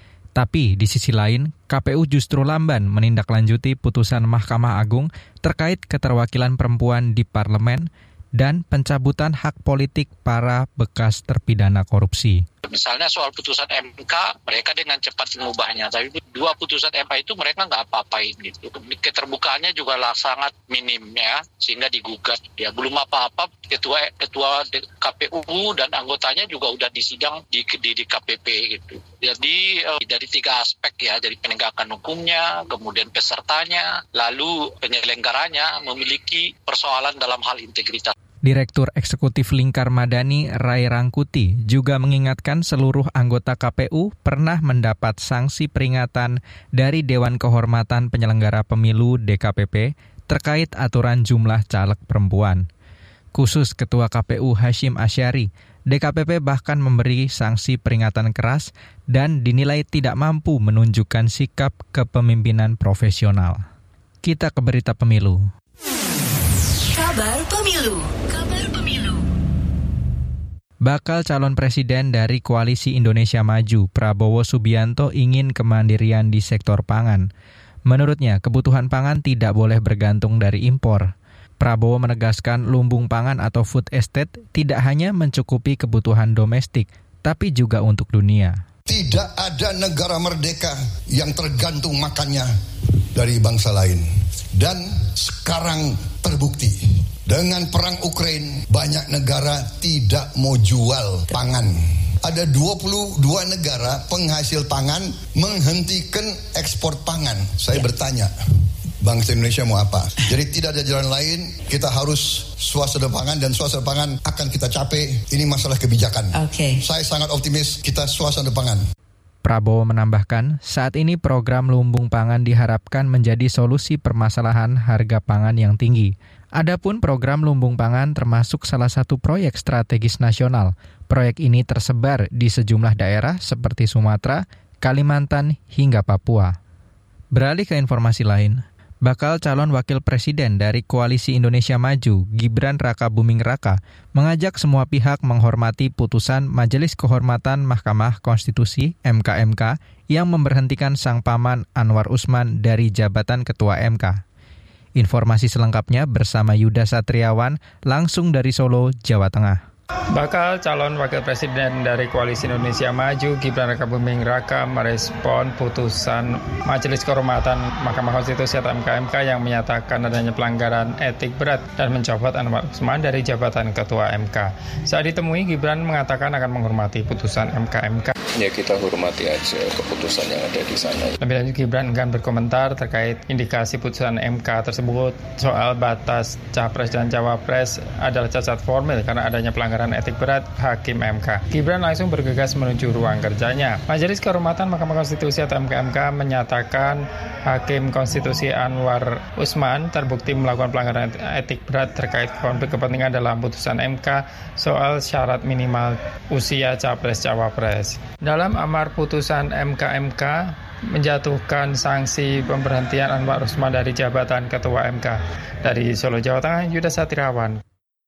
Tapi di sisi lain, KPU justru lamban menindaklanjuti putusan Mahkamah Agung terkait keterwakilan perempuan di parlemen dan pencabutan hak politik para bekas terpidana korupsi. Misalnya soal putusan MK, mereka dengan cepat mengubahnya. Tapi dua putusan MK itu mereka nggak apa-apain gitu. Keterbukaannya juga lah sangat minim ya, sehingga digugat. Ya belum apa-apa ketua ketua KPU dan anggotanya juga udah disidang di di, di KPP gitu. Jadi eh, dari tiga aspek ya, dari penegakan hukumnya, kemudian pesertanya, lalu penyelenggaranya memiliki persoalan dalam hal integritas. Direktur Eksekutif Lingkar Madani Rai Rangkuti juga mengingatkan seluruh anggota KPU pernah mendapat sanksi peringatan dari Dewan Kehormatan Penyelenggara Pemilu DKPP terkait aturan jumlah caleg perempuan. Khusus Ketua KPU Hashim Asyari, DKPP bahkan memberi sanksi peringatan keras dan dinilai tidak mampu menunjukkan sikap kepemimpinan profesional. Kita ke berita pemilu. Kabar Pemilu Bakal calon presiden dari Koalisi Indonesia Maju, Prabowo Subianto ingin kemandirian di sektor pangan. Menurutnya, kebutuhan pangan tidak boleh bergantung dari impor. Prabowo menegaskan lumbung pangan atau food estate tidak hanya mencukupi kebutuhan domestik, tapi juga untuk dunia. Tidak ada negara merdeka yang tergantung makannya dari bangsa lain. Dan sekarang terbukti dengan perang Ukraina, banyak negara tidak mau jual pangan. Ada 22 negara penghasil pangan menghentikan ekspor pangan. Saya ya. bertanya, bangsa Indonesia mau apa? Jadi tidak ada jalan lain, kita harus swasembada pangan dan swasembada pangan akan kita capai. Ini masalah kebijakan. Okay. Saya sangat optimis kita swasembada pangan. Prabowo menambahkan, saat ini program lumbung pangan diharapkan menjadi solusi permasalahan harga pangan yang tinggi. Adapun program lumbung pangan termasuk salah satu proyek strategis nasional. Proyek ini tersebar di sejumlah daerah seperti Sumatera, Kalimantan, hingga Papua. Beralih ke informasi lain, bakal calon wakil presiden dari Koalisi Indonesia Maju, Gibran Raka Buming Raka, mengajak semua pihak menghormati putusan Majelis Kehormatan Mahkamah Konstitusi (MKMK) yang memberhentikan sang paman Anwar Usman dari jabatan Ketua MK. Informasi selengkapnya bersama Yuda Satriawan langsung dari Solo, Jawa Tengah. Bakal calon wakil presiden dari Koalisi Indonesia Maju Gibran Raka Buming Raka merespon putusan Majelis Kehormatan Mahkamah Konstitusi atau MKMK yang menyatakan adanya pelanggaran etik berat dan mencopot Anwar Usman dari jabatan Ketua MK. Saat ditemui, Gibran mengatakan akan menghormati putusan MKMK. Ya kita hormati aja keputusan yang ada di sana. Lebih lanjut Gibran enggan berkomentar terkait indikasi putusan MK tersebut soal batas capres dan cawapres adalah cacat formil karena adanya pelanggaran etik berat Hakim MK. Gibran langsung bergegas menuju ruang kerjanya. Majelis Kehormatan Mahkamah Konstitusi atau MKMK menyatakan Hakim Konstitusi Anwar Usman terbukti melakukan pelanggaran etik berat terkait konflik kepentingan dalam putusan MK soal syarat minimal usia capres-cawapres. Dalam amar putusan MKMK menjatuhkan sanksi pemberhentian Anwar Usman dari jabatan Ketua MK. Dari Solo, Jawa Tengah, Yuda Satirawan.